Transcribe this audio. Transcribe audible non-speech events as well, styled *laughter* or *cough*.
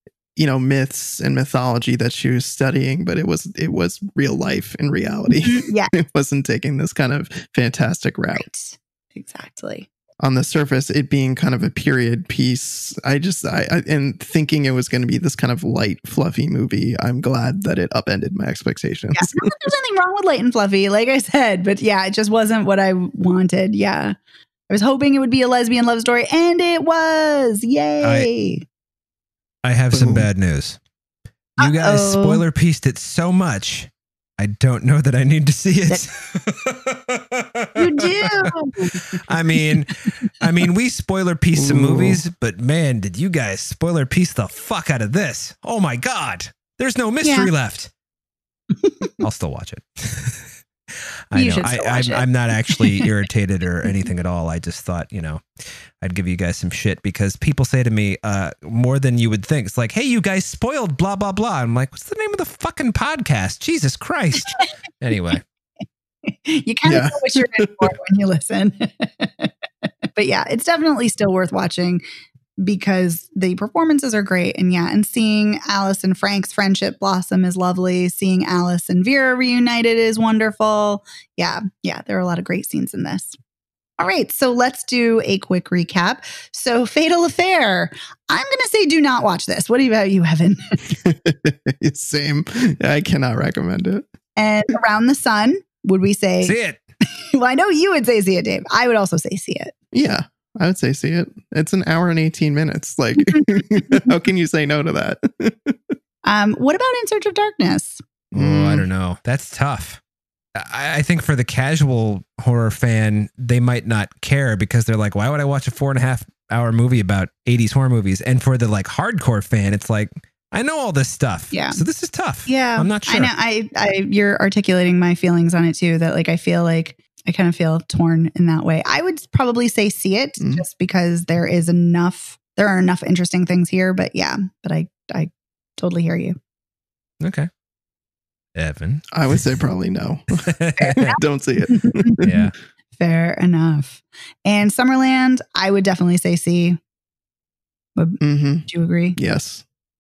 you know, myths and mythology that she was studying, but it was it was real life in reality. Mm-hmm. yeah *laughs* it wasn't taking this kind of fantastic route. right exactly On the surface, it being kind of a period piece, I just I, I and thinking it was going to be this kind of light, fluffy movie. I'm glad that it upended my expectations. Yeah, not that there's anything wrong with light and fluffy, like I said, but yeah, it just wasn't what I wanted. Yeah. I was hoping it would be a lesbian love story, and it was. Yay. I have some bad news. You guys Uh-oh. spoiler pieced it so much. I don't know that I need to see it. *laughs* you do. I mean, I mean, we spoiler piece some movies, but man, did you guys spoiler piece the fuck out of this? Oh my god, there's no mystery left. *laughs* I'll still watch it. *laughs* I You know. should I, still watch I'm, it. I'm not actually *laughs* irritated or anything at all. I just thought, you know, I'd give you guys some shit because people say to me uh, more than you would think. It's like, hey, you guys spoiled blah blah blah. I'm like, what's the name of the fucking podcast? Jesus Christ. anyway, you kind of Yeah. know what you're in for when you listen. *laughs* but yeah, it's definitely still worth watching because the performances are great. And yeah, and seeing Alice and Frank's friendship blossom is lovely. Seeing Alice and Vera reunited is wonderful. Yeah, yeah, there are a lot of great scenes in this. All right, so let's do a quick recap. So, Fatal Affair. I'm going to say do not watch this. What about you, Evan? *laughs* Same. I cannot recommend it. And Around the Sun. Would we say? see it. *laughs* Well, I know you would say see it, Dave. I would also say see it. Yeah, I would say see it. It's an hour and 18 minutes. Like, *laughs* how can you say no to that? *laughs* Um, what about In Search of Darkness? Oh, I don't know. That's tough. I, I think for the casual horror fan, they might not care because they're like, why would I watch a four and a half hour movie about 80s horror movies? And for the like hardcore fan, it's like, I know all this stuff. Yeah. So this is tough. Yeah, I'm not sure. I know. I, I, you're articulating my feelings on it too. That like I feel like I kind of feel torn in that way. I would probably say see it Mhm. just because there is enough. There are enough interesting things here. But yeah, but I, I totally hear you. Okay. Evan. I would say probably no. *laughs* *laughs* Don't see it. *laughs* yeah. Fair enough. And Summerland, I would definitely say see. hmm Do you agree? Yes.